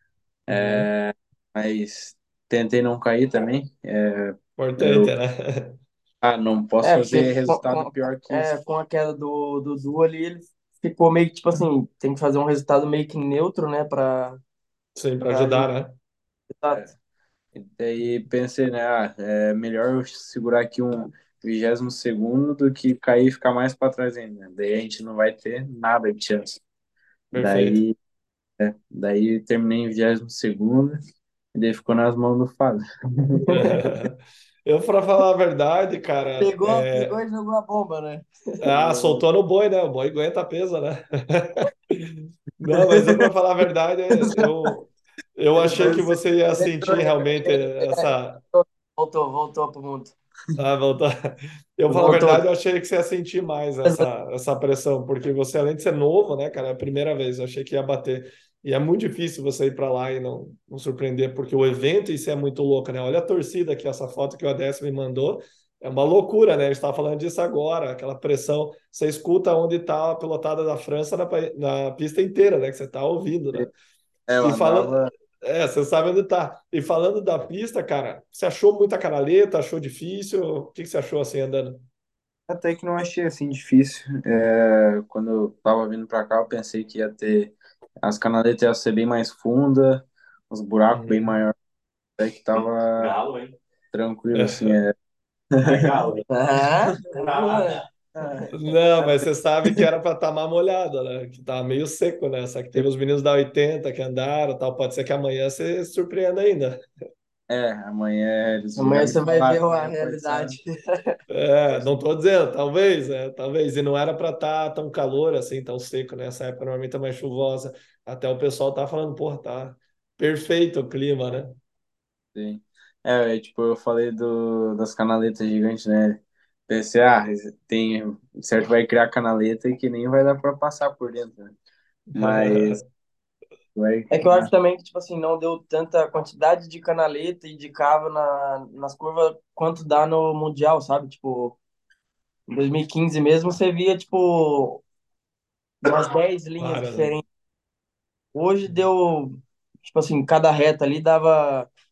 Uhum. mas tentei não cair também. É, Importante, eu, né? ah, não posso É, fazer resultado com, pior que é, isso. com a queda do, do Du ali, ele ficou meio que, tipo assim, tem que fazer um resultado meio que neutro, né, pra, Sim, para pra ajudar, ajudar. né? Exato. E daí pensei, né, ah, é melhor eu segurar aqui um vigésimo segundo do que cair e ficar mais para trás ainda. Daí a gente não vai ter nada de chance. Perfeito. Daí, é, daí terminei em vigésimo segundo e daí ficou nas mãos do Fábio. Eu, para falar a verdade, cara, Pegou, pegou é... e jogou a bomba, né? ah, soltou no boi, né? O boi aguenta peso, né? Não, mas eu, para falar a verdade, eu, eu Ele, achei que você ia sentir realmente essa. voltou, voltou pro mundo. Ah, voltou. Eu, falar a verdade, eu achei que você ia sentir mais essa, essa pressão, porque você, além de ser novo, né, cara, é a primeira vez, eu achei que ia bater. E é muito difícil você ir para lá e não, não surpreender, porque o evento isso é muito louco, né? Olha a torcida aqui, essa foto que o ADS me mandou. É uma loucura, né? A gente estava falando disso agora, aquela pressão. Você escuta onde está a pilotada da França na, na pista inteira, né? Que você está ouvindo, né? É, E falando, é, você sabe onde tá. E falando da pista, cara, você achou muita canaleta? Achou difícil? O que que você achou assim andando? até que não achei assim difícil. É, quando eu tava vindo para cá, eu pensei que ia ter as canaletas iam ser bem mais funda, os buracos bem Uhum. maiores, até que tava Galo, hein? tranquilo assim. É, É galo, hein? Ah, boa, né? Ah, Não, mas você sabe que era para estar mais molhada, né? Que tava meio seco, né? Só que teve os meninos da 80 que andaram, tal. Pode ser que amanhã você se surpreenda ainda. é, amanhã eles Amanhã você vai ver a né, realidade. É, não tô dizendo, talvez, né? Talvez. E não era para estar tão calor assim, tão seco, né? Essa época normalmente é mais chuvosa. Até o pessoal tá falando, porra, tá perfeito o clima, né? Sim. É, tipo, eu falei do, das canaletas gigantes, né? Pensei, ah, tem, certo, vai criar canaleta e que nem vai dar pra passar por dentro, né? Mas vai, É que eu acho também que, tipo assim, não deu tanta quantidade de canaleta e de cava na, nas curvas quanto dá no Mundial, sabe? Tipo, em 2015 mesmo, você via, tipo, umas 10 linhas Para, né? diferentes. Hoje deu, tipo assim, cada reta ali dava